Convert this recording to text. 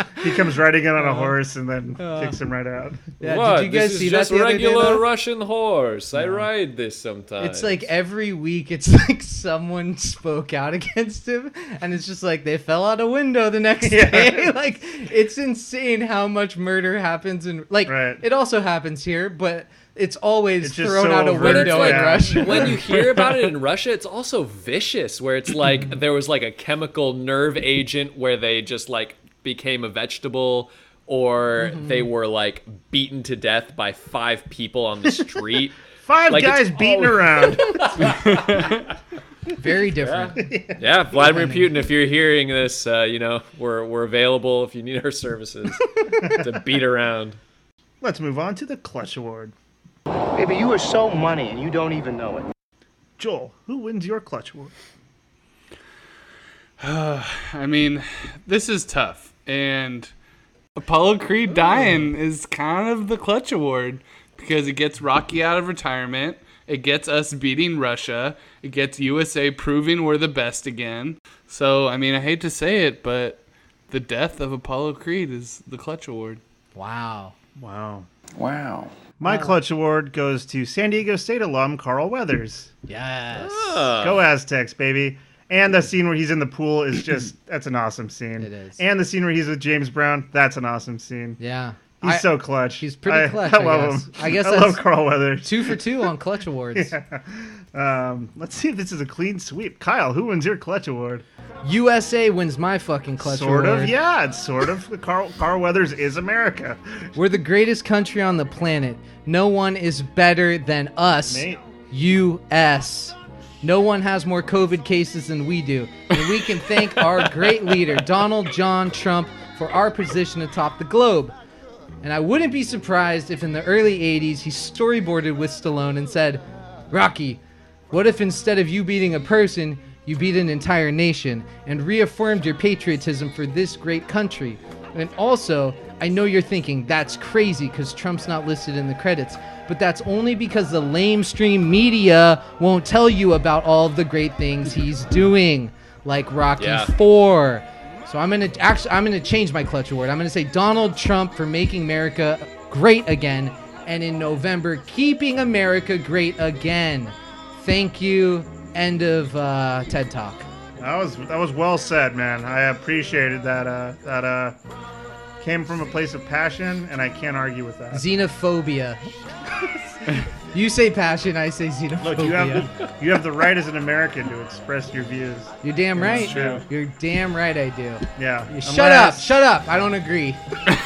He comes riding in on a horse and then kicks him right out. what? this is just regular though? Russian horse. I ride this sometimes. Uh, It's like every week, it's like someone spoke out against him, and it's just like they fell out a window the next day. like it's insane how much murder happens, and like it also happens here, but it's always thrown out a window in Russia. When you hear about it in Russia, it's also vicious. Where it's like there was like a chemical nerve agent where they just like became a vegetable, or Mhm. they were like beaten to death by five people on the street. Five Like, it's guys beating always- around. Very different. Yeah, Vladimir Putin. If you're hearing this, uh, you know we're we're available if you need our services to beat around. Let's move on to the Clutch Award. Baby, you are so money and you don't even know it. Joel, who wins your Clutch Award? I mean, this is tough. And Apollo Creed dying is kind of the clutch award because it gets Rocky out of retirement. It gets us beating Russia. It gets USA proving we're the best again. So, I mean, I hate to say it, but the death of Apollo Creed is the clutch award. Wow. Wow. Wow. My Oh. Clutch Award goes to San Diego State alum Carl Weathers. Yes. Ah. Uh. Go Aztecs, baby. And the scene where he's in the pool is just that's an awesome scene. It is. And the scene where he's with James Brown, that's an awesome scene. Yeah. He's I- so clutch. He's Pretty clutch. I, I, love guess. him. I guess I that's love Carl Weathers. Two for two on clutch awards. Um, let's see if this is a clean sweep. Kyle, who wins your clutch award? USA wins my fucking clutch Sort award. of, yeah. It's sort of Carl Carl Weathers is America. We're the greatest country on the planet. No one is better than us. Mate. U.S. No one has more COVID cases than we do. And we can thank our great leader, Donald John Trump, for our position atop the globe. And I wouldn't be surprised if in the early 80s he storyboarded with Stallone and said, Rocky, what if instead of you beating a person, you beat an entire nation and reaffirmed your patriotism for this great country? And also, I know you're thinking that's crazy because Trump's not listed in the credits, but that's only because the lamestream media won't tell you about all of the great things he's doing, like Rocky Yeah. 4. So I'm gonna actually I'm gonna change my clutch award. I'm gonna say Donald Trump for making America great again and in November, keeping America great again. Thank you. End of uh, TED Talk. That was that was well said, man. I appreciated that. Uh, that uh, came from a place of passion, and I can't argue with that. Xenophobia. you say passion, I say xenophobia. Look, you have the, you have the right as an American to express your views. You're damn right. That's true. You're damn right. I do. Yeah. You shut up. Shut up. I don't agree.